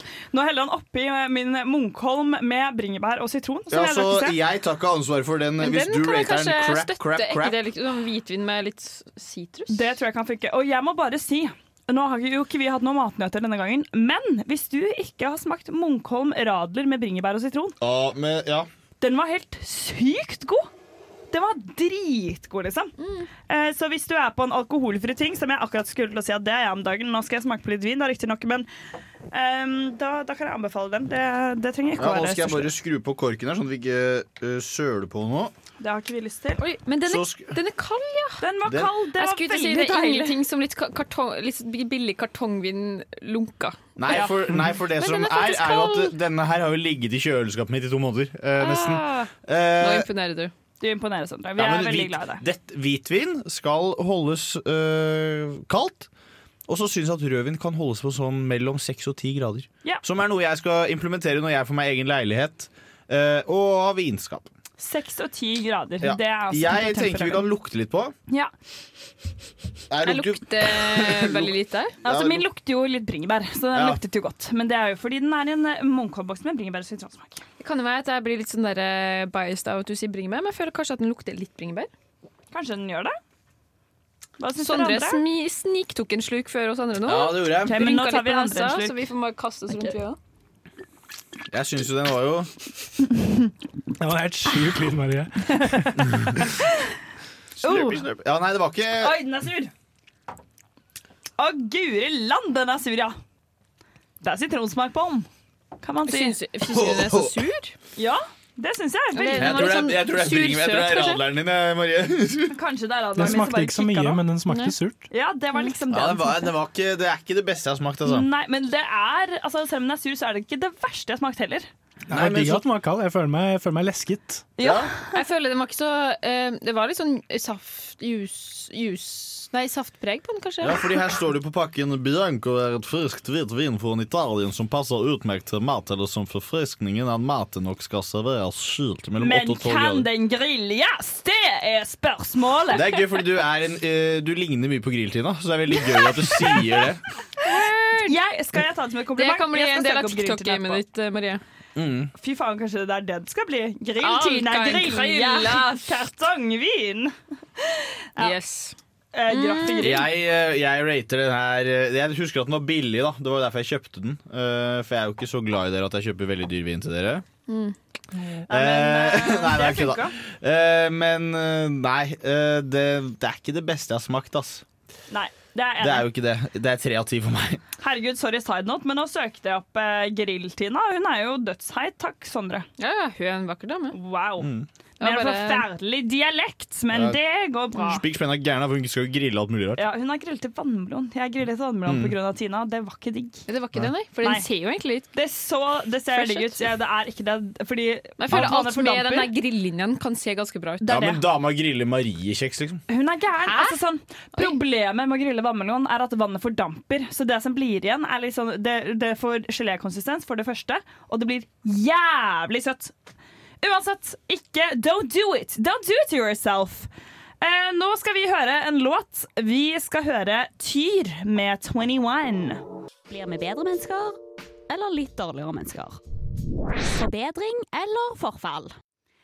Nå heller han oppi eh, min Munkholm med bringebær og sitron. som ja, jeg så rakte. Jeg tar ikke ansvar for den Men hvis den du kan jeg rater kanskje den crap, støtte. crap, Ikke crap. det litt sånn hvitvin med litt sitrus? Det tror jeg kan funke. Og jeg må bare si nå har jo ikke vi hatt noen matnøtter denne gangen, men hvis du ikke har smakt Munkholm radler med bringebær og sitron Ja, men, ja. Den var helt sykt god! Den var dritgod, liksom. Mm. Eh, så hvis du er på en alkoholfri ting, som jeg akkurat skulle til å si at det er jeg om dagen Nå skal jeg smake på litt vin, da, riktignok, men ehm, da, da kan jeg anbefale den. Det, det trenger jeg Ja, ikke å nå være skal jeg størst. bare skru på korken her, sånn at vi ikke eh, søler på noe. Det har ikke vi lyst til. men den Så er, sk- den er kald, ja. Den var Den- kald, det jeg var skulle til å si, veldig det er deilig. ingenting som litt, ka- kartong, litt billig kartongvin lunka. Nei, Ja. for, nei, for det Men som den er, er, faktisk er jo at kald. denne her har jo ligget i kjøleskapet mitt i to måneder. eh, nesten. Ah. Eh, Nå imponerer du. Du imponerer, Sondre. Vi Ja, men er veldig hvit- glad i deg. dett- hvitvin skal holdes øh, kaldt. Og så syns jeg at rødvin kan holdes på sånn mellom 6 og 10 grader. Ja. Som er noe jeg skal implementere når jeg får meg egen leilighet øh, og har vinskap. Seks og ti grader. Ja. Det er altså Jeg temperaturen. tenker vi kan lukte litt på. ja. Jeg Jeg lukter eh, veldig lite. Altså, Min lukter jo litt bringebær, så den Ja. luktet jo godt. Men det er jo fordi den er i en eh, munkholmboks med bringebær og sitronsmak. Det kan jo være at jeg blir litt sånn der eh, biased av at du sier bringebær, men jeg føler kanskje at den lukter litt bringebær. Kanskje den gjør det? Hva syns dere Sondre andre? smi, sniktok en sluk før oss andre nå. Ja, det gjorde jeg. Ok, men nå Rynka tar litt vi på andre en nesa, slurk. Så vi får bare kaste oss rundt i øynene. Jeg syns jo den var jo Det var helt sjukt lyd, Marie. Slurpy, slurpy. Ja, nei, det var ikke Oi, den er sur! Å, guri land, den er sur, ja! Det er sitronsmak på den, kan man si. Syns- syns du den er så sur? Ja, det syns jeg. det- Veldig. den var litt sånn bringebær- jeg tror det er sursøt, kanskje? radleren din, eh, Marie. Kanskje det er radleren Den min som smakte bare ikke så kicka mye, nå. men den smakte surt. Ja, det var liksom det. Ja, den det, var, smakte. det, var ikke, det er ikke det beste jeg har smakt, altså. Nei, men det er altså, Selv om den er sur, så er det ikke det verste jeg har smakt heller. Nei, men digg så- at den var kald. Jeg føler meg, jeg føler meg lesket. Jeg føler den var ikke så eh, Det var litt sånn saft, jus, jus Nei, saftpreg på den, kanskje? Ja, fordi her står det på pakken Bianco er et friskt hvitvin fra Italien som passer utmerket til mat eller som forfriskning innan maten og skal serveres kylt mellom Men 8 og 12 kan grader. den grilles? Det er spørsmålet! Det er gøy, fordi du, er en, eh, du ligner mye på Grilltina, så det er veldig gøy at du sier det. Jeg, skal jeg ta det som et Det kompliment? kan bli Jeg skal en del søke av opp grill til TikTok-gamet etterpå. ditt, eh, Marie. Mm. Fy faen, kanskje det er det det skal bli. Alt Grilltine, Ah, kan grille, grilles. kartongvin. Yes. Eh, Mm. graff i grill. Jeg, eh, jeg rater den her eh, Jeg husker at den var billig, da. Det var derfor jeg kjøpte den. Eh, For jeg er jo ikke så glad i dere at jeg kjøper veldig dyr vin til dere. Mm. Eh, nei, det er det ikke da. Eh, Men eh, nei, eh, det, det er ikke det beste jeg har smakt, ass. Nei, det er jeg Det er enig. jo ikke det. Det er tre av ti for meg. i. Herregud, sorry side note, men nå søkte jeg opp eh, Grill-Tina. Hun er jo dødsheit. Takk, Sondre. Ja, ja, hun er en vakker dame. Wow. Ja, Med en bare- forferdelig dialekt, men Mm. Ja. det går bra. Spikk spenn er gæren, for hun skal jo grille alt mulig rart. Ja, hun har grillet til vannmelon. Jeg grillet til vannmelon Mm. på grunn av Tina. Det var ikke digg. Det var ikke det, nei. For den ser jo egentlig litt Det, så, det ser fresh digg ut. ut. Ja, det er ikke det. Fordi Men jeg føler alt vannet alt med den der fordamper. grillinjen kan se ganske bra ut. Ja, men dama griller Marie-kjeks, liksom. Hun er gæren. Altså, sånn, problemet med å grille vannmelon er at vannet fordamper. Så det som blir igjen, er liksom, det, det får gelékonsistens, for det første, og det blir jævlig søtt. Uansett, ikke Don't do it! Don't do it to yourself! Eh, nå skal vi høre en låt. Vi skal høre Tyr med 21. Blir vi bedre mennesker eller litt dårligere mennesker? Forbedring eller forfall?